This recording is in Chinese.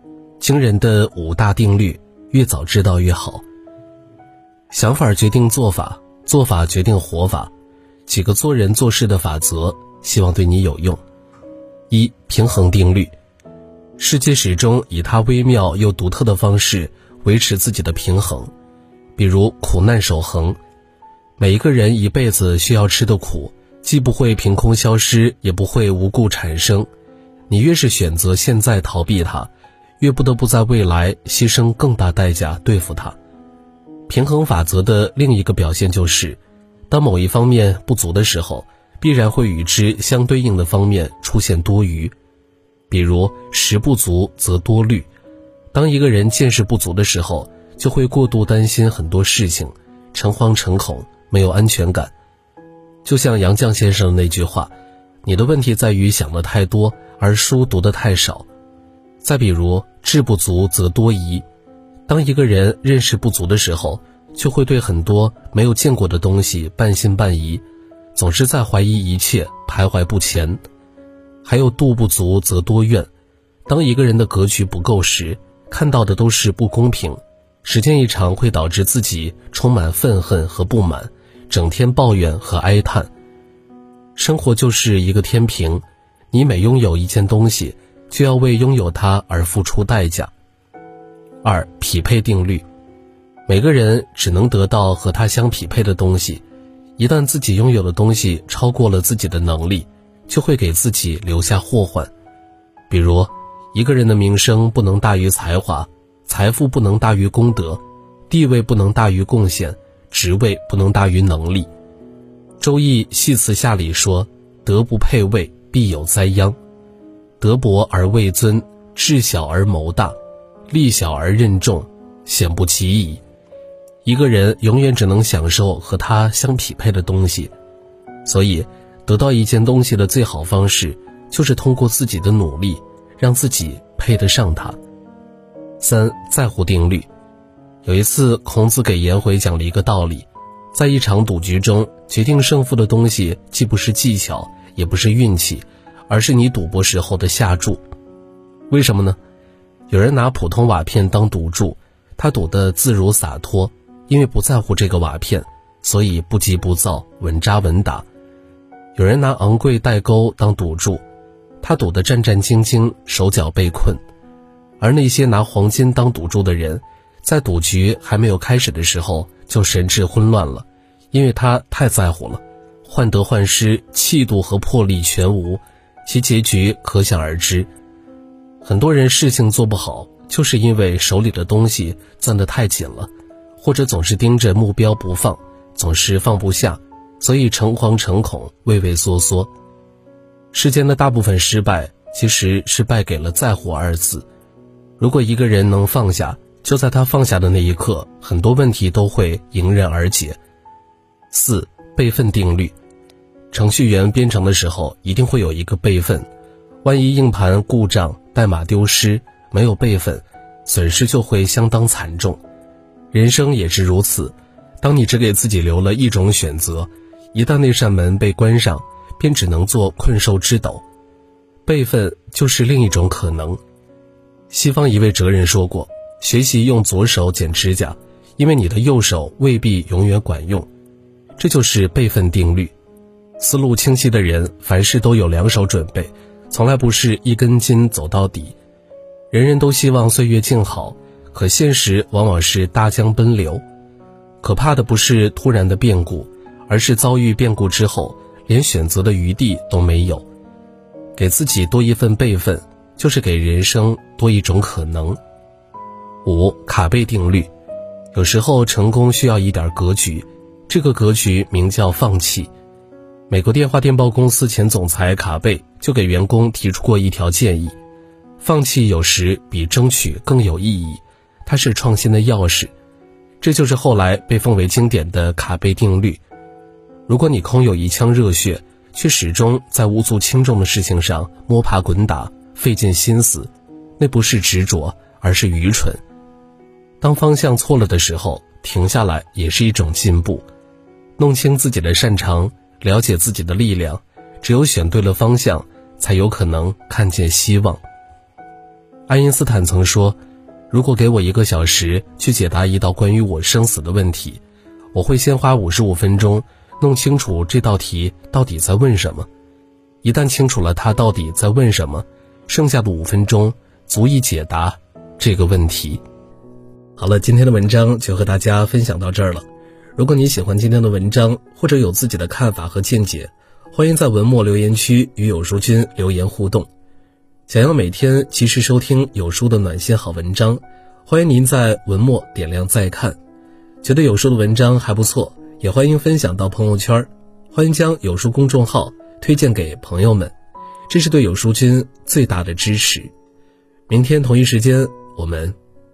惊人的五大定律，越早知道越好。想法决定做法，做法决定活法。几个做人做事的法则，希望对你有用。一、平衡定律。世界始终以它微妙又独特的方式维持自己的平衡。比如苦难守恒，每一个人一辈子需要吃的苦，既不会凭空消失，也不会无故产生。你越是选择现在逃避它，越不得不在未来牺牲更大代价对付它。平衡法则的另一个表现就是，当某一方面不足的时候，必然会与之相对应的方面出现多余。比如食不足则多虑，当一个人见识不足的时候。就会过度担心很多事情，诚惶诚恐，没有安全感。就像杨绛先生那句话：“你的问题在于想的太多，而书读的太少。”再比如“志不足则多疑”，当一个人认识不足的时候，就会对很多没有见过的东西半信半疑，总是在怀疑一切，徘徊不前。还有“度不足则多怨”，当一个人的格局不够时，看到的都是不公平。时间一长，会导致自己充满愤恨和不满，整天抱怨和哀叹。生活就是一个天平，你每拥有一件东西，就要为拥有它而付出代价。二、匹配定律，每个人只能得到和他相匹配的东西，一旦自己拥有的东西超过了自己的能力，就会给自己留下祸患。比如，一个人的名声不能大于才华。财富不能大于功德，地位不能大于贡献，职位不能大于能力。周易系辞下里说：“德不配位，必有灾殃。德薄而位尊，智小而谋大，力小而任重，险不及矣。”一个人永远只能享受和他相匹配的东西，所以得到一件东西的最好方式，就是通过自己的努力，让自己配得上它。三在乎定律。有一次，孔子给颜回讲了一个道理：在一场赌局中，决定胜负的东西既不是技巧，也不是运气，而是你赌博时候的下注。为什么呢？有人拿普通瓦片当赌注，他赌得自如洒脱，因为不在乎这个瓦片，所以不急不躁，稳扎稳打。有人拿昂贵代沟当赌注，他赌得战战兢兢，手脚被困。而那些拿黄金当赌注的人，在赌局还没有开始的时候就神志混乱了，因为他太在乎了，患得患失，气度和魄力全无，其结局可想而知。很多人事情做不好，就是因为手里的东西攥得太紧了，或者总是盯着目标不放，总是放不下，所以诚惶诚恐，畏畏缩缩。世间的大部分失败，其实是败给了“在乎”二字。如果一个人能放下，就在他放下的那一刻，很多问题都会迎刃而解。四备份定律，程序员编程的时候一定会有一个备份，万一硬盘故障、代码丢失，没有备份，损失就会相当惨重。人生也是如此，当你只给自己留了一种选择，一旦那扇门被关上，便只能做困兽之斗。备份就是另一种可能。西方一位哲人说过：“学习用左手剪指甲，因为你的右手未必永远管用。”这就是备份定律。思路清晰的人，凡事都有两手准备，从来不是一根筋走到底。人人都希望岁月静好，可现实往往是大江奔流。可怕的不是突然的变故，而是遭遇变故之后，连选择的余地都没有。给自己多一份备份。就是给人生多一种可能。五卡贝定律，有时候成功需要一点格局，这个格局名叫放弃。美国电话电报公司前总裁卡贝就给员工提出过一条建议：放弃有时比争取更有意义，它是创新的钥匙。这就是后来被奉为经典的卡贝定律。如果你空有一腔热血，却始终在无足轻重的事情上摸爬滚打。费尽心思，那不是执着，而是愚蠢。当方向错了的时候，停下来也是一种进步。弄清自己的擅长，了解自己的力量，只有选对了方向，才有可能看见希望。爱因斯坦曾说：“如果给我一个小时去解答一道关于我生死的问题，我会先花五十五分钟弄清楚这道题到底在问什么。一旦清楚了他到底在问什么，剩下的五分钟足以解答这个问题。”好了，今天的文章就和大家分享到这儿了。如果你喜欢今天的文章，或者有自己的看法和见解，欢迎在文末留言区与有书君留言互动。想要每天及时收听有书的暖心好文章，欢迎您在文末点亮再看。觉得有书的文章还不错，也欢迎分享到朋友圈。欢迎将有书公众号推荐给朋友们，这是对有书君最大的支持。明天同一时间，我们